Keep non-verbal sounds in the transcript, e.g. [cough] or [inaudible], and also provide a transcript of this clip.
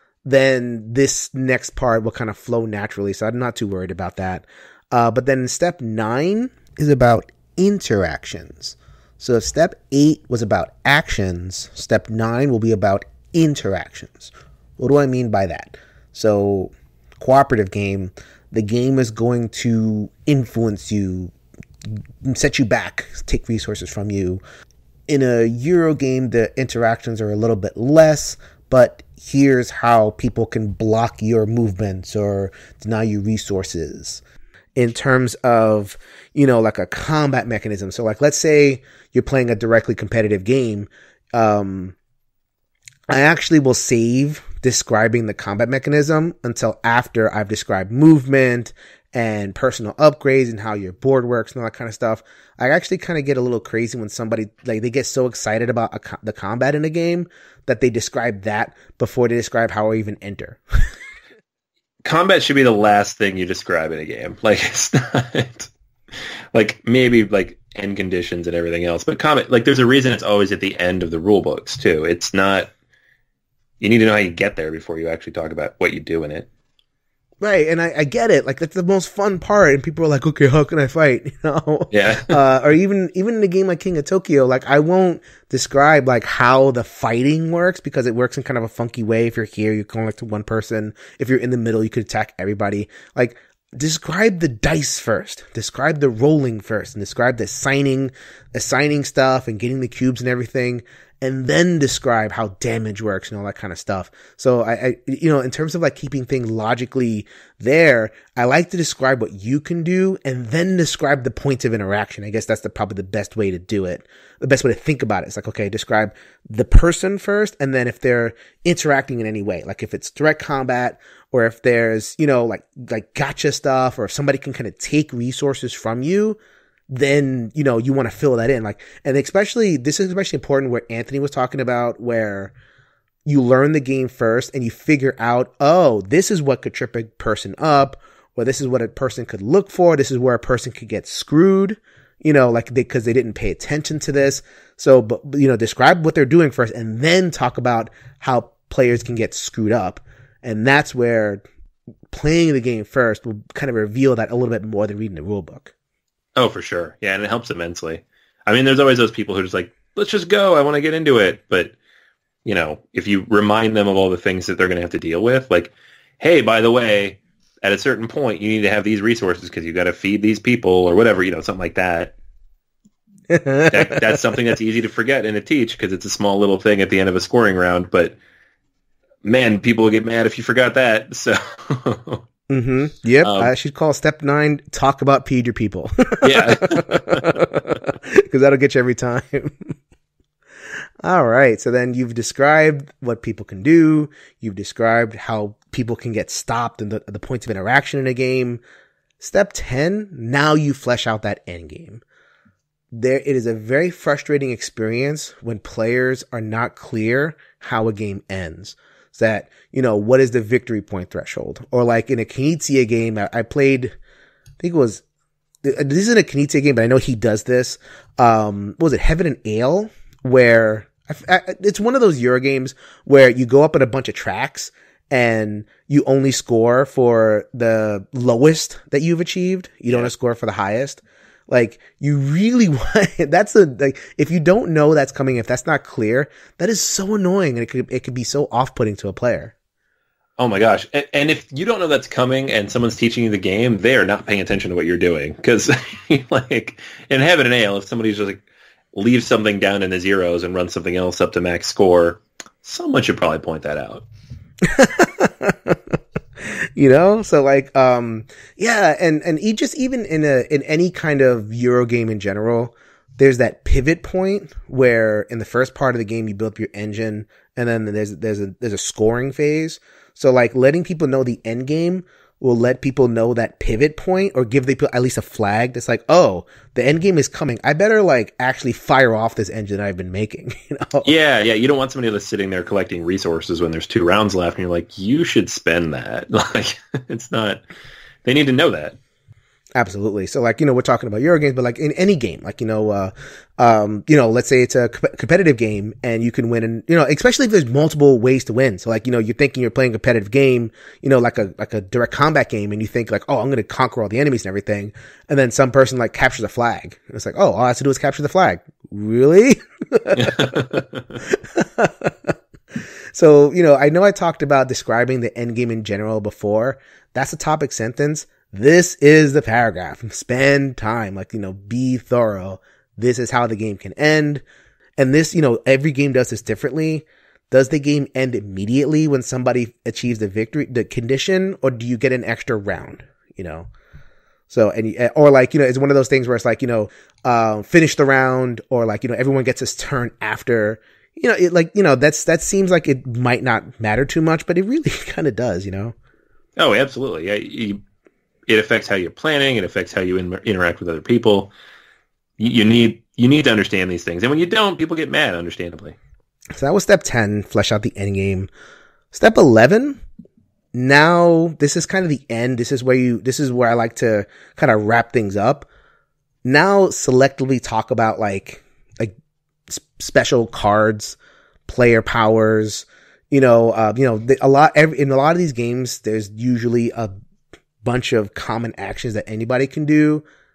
then this next part will kind of flow naturally. So I'm not too worried about that. Uh, but then step nine is about interactions. So if step eight was about actions, step nine will be about interactions. What do I mean by that? So, cooperative game, the game is going to influence you, set you back, take resources from you. In a Euro game, the interactions are a little bit less, but here's how people can block your movements or deny you resources in terms of, you know, like a combat mechanism. So like, let's say you're playing a directly competitive game. Um, I actually will save describing the combat mechanism until after I've described movement and personal upgrades and how your board works and all that kind of stuff. I actually kind of get a little crazy when somebody like they get so excited about co- the combat in a game that they describe that before they describe how I even enter. [laughs] combat should be the last thing you describe in a game. Like [laughs] it's not like maybe like end conditions and everything else, but combat like there's a reason it's always at the end of the rule books too. It's not you need to know how you get there before you actually talk about what you do in it. Right, and I, I get it. Like that's the most fun part, and people are like, "Okay, how can I fight?" [laughs] You know, yeah. [laughs] uh, or even even in a game like King of Tokyo, like I won't describe like how the fighting works because it works in kind of a funky way. If you're here, you can only like to one person. If you're in the middle, you could attack everybody. Like describe the dice first, describe the rolling first, and describe the assigning, assigning stuff and getting the cubes and everything and then describe how damage works and all that kind of stuff. So I, I, you know, in terms of like keeping things logically there, I like to describe what you can do and then describe the points of interaction. I guess that's the probably the best way to do it. The best way to think about it. It's like, okay, describe the person first. And then if they're interacting in any way, like if it's direct combat or if there's, you know, like, like gotcha stuff or if somebody can kind of take resources from you, then you know you want to fill that in. Like and especially this is especially important where anthony was talking about where you learn the game first and you figure out oh this is what could trip a person up or this is what a person could look for this is where a person could get screwed you know like because they, they didn't pay attention to this. So but you know describe what they're doing first and then talk about how players can get screwed up and that's where playing the game first will kind of reveal that a little bit more than reading the rule book Oh, for sure. Yeah, and it helps immensely. I mean, there's always those people who are just like, let's just go. I want to get into it. But, you know, if you remind them of all the things that they're going to have to deal with, like, hey, by the way, at a certain point, you need to have these resources because you got to feed these people or whatever, you know, something like that. [laughs] that. That's something that's easy to forget and to teach because it's a small little thing at the end of a scoring round. But man, people will get mad if you forgot that. So [laughs] Mm-hmm. Yep. Um, I should call step nine. Talk about feed your people. yeah. [laughs] [laughs] Because that'll get you every time. All right. So then you've described what people can do. You've described how people can get stopped and the, the points of interaction in a game. Step 10, now you flesh out that end game. There, it is a very frustrating experience when players are not clear how a game ends. So that, you know, what is the victory point threshold? Or like in a Knizia game, I, I played, I think it was, this isn't a Knizia game, but I know he does this. Um, was it Heaven and Ale? Where I, I, it's one of those Euro games where you go up on a bunch of tracks and you only score for the lowest that you've achieved. You don't score for the highest. Like you really [laughs] want that's the like if you don't know that's coming, if that's not clear, that is so annoying and it could it could be so off putting to a player. Oh my gosh! And, and, if you don't know that's coming, and someone's teaching you the game, they are not paying attention to what you're doing. Because, [laughs] like in Heaven and Ale, if somebody's just like leaves something down in the zeros and runs something else up to max score, someone should probably point that out. [laughs] you know? So like um yeah and and just even in a in any kind of euro game in general there's that pivot point where in the first part of the game you build up your engine and then there's there's a there's a scoring phase. So like letting people know the end game will let people know that pivot point or give the at least a flag that's like, oh, the end game is coming. I better like actually fire off this engine I've been making. [laughs] You know? Yeah, yeah. You don't want somebody that's sitting there collecting resources when there's two rounds left, and you're like, you should spend that. [laughs] Like, it's not. They need to know that. Absolutely. So like, you know, we're talking about Euro games, but like in any game, like, you know, uh, um, you know, let's say it's a comp- competitive game and you can win and, you know, especially if there's multiple ways to win. So like, you know, you're thinking you're playing a competitive game, you know, like a, like a direct combat game and you think like, oh, I'm going to conquer all the enemies and everything. And then some person like captures a flag. And it's like, oh, all I have to do is capture the flag. Really? [laughs] so, you know, I know I talked about describing the end game in general before. That's a topic sentence this is the paragraph. [laughs] Spend time, like, you know, be thorough. This is how the game can end. And this, you know, every game does this differently. Does the game end immediately when somebody achieves the victory, the condition, or do you get an extra round? You know? So, and, or like, you know, it's one of those things where it's like, you know, uh, finish the round, or like, you know, everyone gets his turn after, you know, it like, you know, that's, that seems like it might not matter too much, but it really [laughs] kind of does, you know? Oh, absolutely. Yeah. You, it affects how you're planning. It affects how you in- interact with other people. You, you, need you need to understand these things, and when you don't, people get mad. Understandably. So that was step ten. Flesh out the end game. Step eleven. Now this is kind of the end. This is where you. This is where I like to kind of wrap things up. Now selectively talk about like like special cards, player powers. You know, uh, you know, a lot in a lot of these games, there's usually a bunch of common actions that anybody can do.